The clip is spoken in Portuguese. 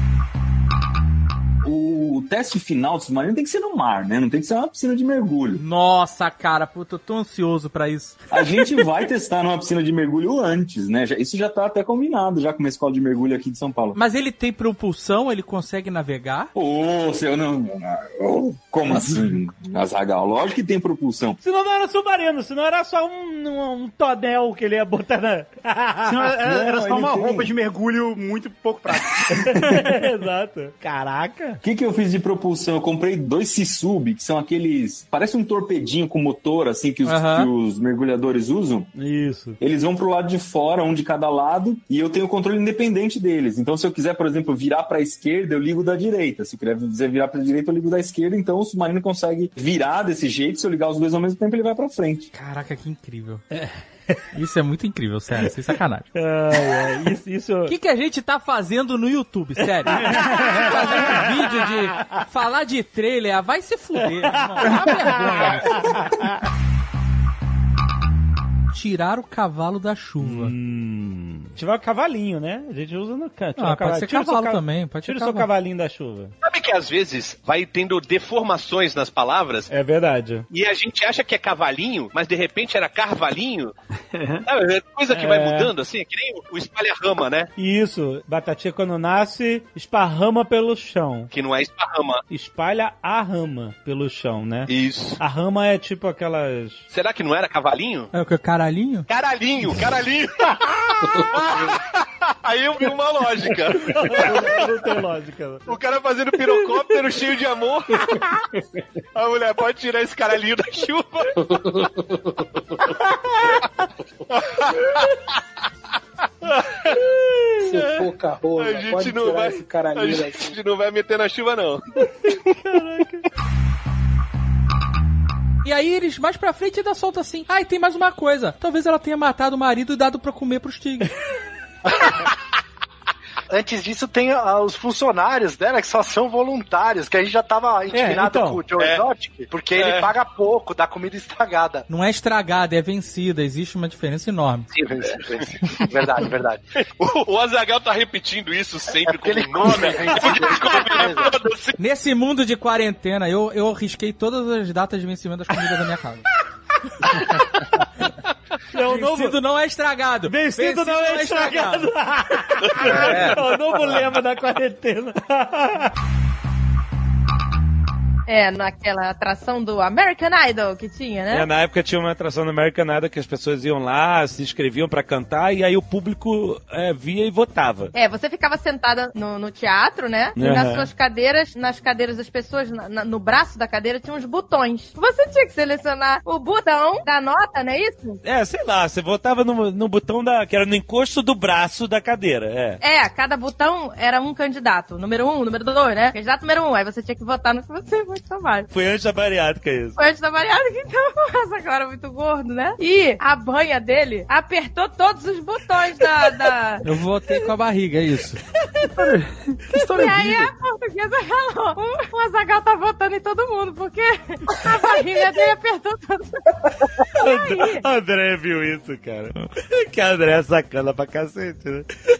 O teste final do submarino tem que ser no mar, né? Não tem que ser uma piscina de mergulho. Nossa, cara, puta, eu tô ansioso pra isso. A gente vai testar numa piscina de mergulho antes, né? Isso já tá até combinado já com uma escola de mergulho aqui de São Paulo. Mas ele tem propulsão, ele consegue navegar? Ô, seu não. ô, Como assim, Azagal? Lógico que tem propulsão. Senão não era submarino, senão era só um, um, um tonel que ele ia botar na. Senão era, era só uma tem. roupa de mergulho muito pouco prática. Exato. Caraca. O que, que eu fiz de propulsão? Eu comprei dois Sisub, que são aqueles. Parece um torpedinho com motor, assim, que os, que os mergulhadores usam. Isso. Eles vão pro lado de fora, um de cada lado, e eu tenho o controle independente deles. Então, se eu quiser, por exemplo, virar pra esquerda, eu ligo da direita. Se eu quiser virar pra direita, eu ligo da esquerda. Então, o submarino consegue virar desse jeito. Se eu ligar os dois ao mesmo tempo, ele vai pra frente. Caraca, que incrível. Isso é muito incrível, sério, sem sacanagem. Ai, ai, isso, isso... O que, que a gente tá fazendo no YouTube, sério? Fazendo um vídeo de falar de trailer, ah, vai se fuder, irmão. É vergonha. Tirar o cavalo da chuva. Tiver o cavalinho, né? A gente usa no canto. Ah, pode ser cavalo também, pode Tira o seu cavalinho da chuva. Sabe que às vezes vai tendo deformações nas palavras É verdade. e a gente acha que é cavalinho, mas de repente era carvalhinho? Sabe, é coisa que vai É. mudando assim, é que nem o espalha-rama, né? Isso, batatinha quando nasce, esparrama pelo chão. Que não é esparrama. Espalha a rama pelo chão, né? Isso. A rama é tipo aquelas. Será que não era cavalinho? É o que, caralhinho? Caralhinho, caralhinho. Aí eu vi uma lógica. Não tem lógica. O cara fazendo pirocóptero cheio de amor. A mulher pode tirar esse caralhinho da chuva. Se for carroça, A gente pode não tirar vai, esse caralhinho a gente não vai meter na chuva não. E aí eles mais pra frente ainda soltam assim. Ah, e tem mais uma coisa. Talvez ela tenha matado o marido e dado pra comer pros tigres. Antes disso, tem ah, os funcionários dela que só são voluntários, que a gente já tava indignado então. com o Joe É. Exotic, porque É. ele paga pouco, dá comida estragada. Não é estragada, é vencida. Existe uma diferença enorme. Sim, vence, vence. Verdade, verdade. O, o Azagal tá repetindo isso sempre como ele nome. come, Nesse mundo de quarentena, eu, eu risquei todas as datas de vencimento das comidas da minha casa. É o Vencido não é estragado. Vencido não é estragado. É o novo lema da quarentena. É, naquela atração do American Idol que tinha, né? É, na época tinha uma atração no American Idol que as pessoas iam lá, se inscreviam pra cantar e aí o público é, via e votava. É, você ficava sentada no, no teatro, né? E Aham. nas suas cadeiras, nas cadeiras das pessoas, na- na- no braço da cadeira, tinha uns botões. Você tinha que selecionar o botão da nota, não é isso? É, sei lá, você votava no, no botão da. que era no encosto do braço da cadeira, é. É, cada botão era um candidato. Número um, número dois, né? Candidato número um. Aí você tinha que votar no que você Foi antes da bariátrica isso. Foi antes da bariátrica, então essa cara é muito gordo, né? E a banha dele apertou todos os botões da. da... Eu votei com a barriga, é isso. e aí a portuguesa falou: o, o Azagal tá votando em todo mundo, porque a barriga dele apertou todos. André viu isso, cara. Que a André é sacana pra cacete, né?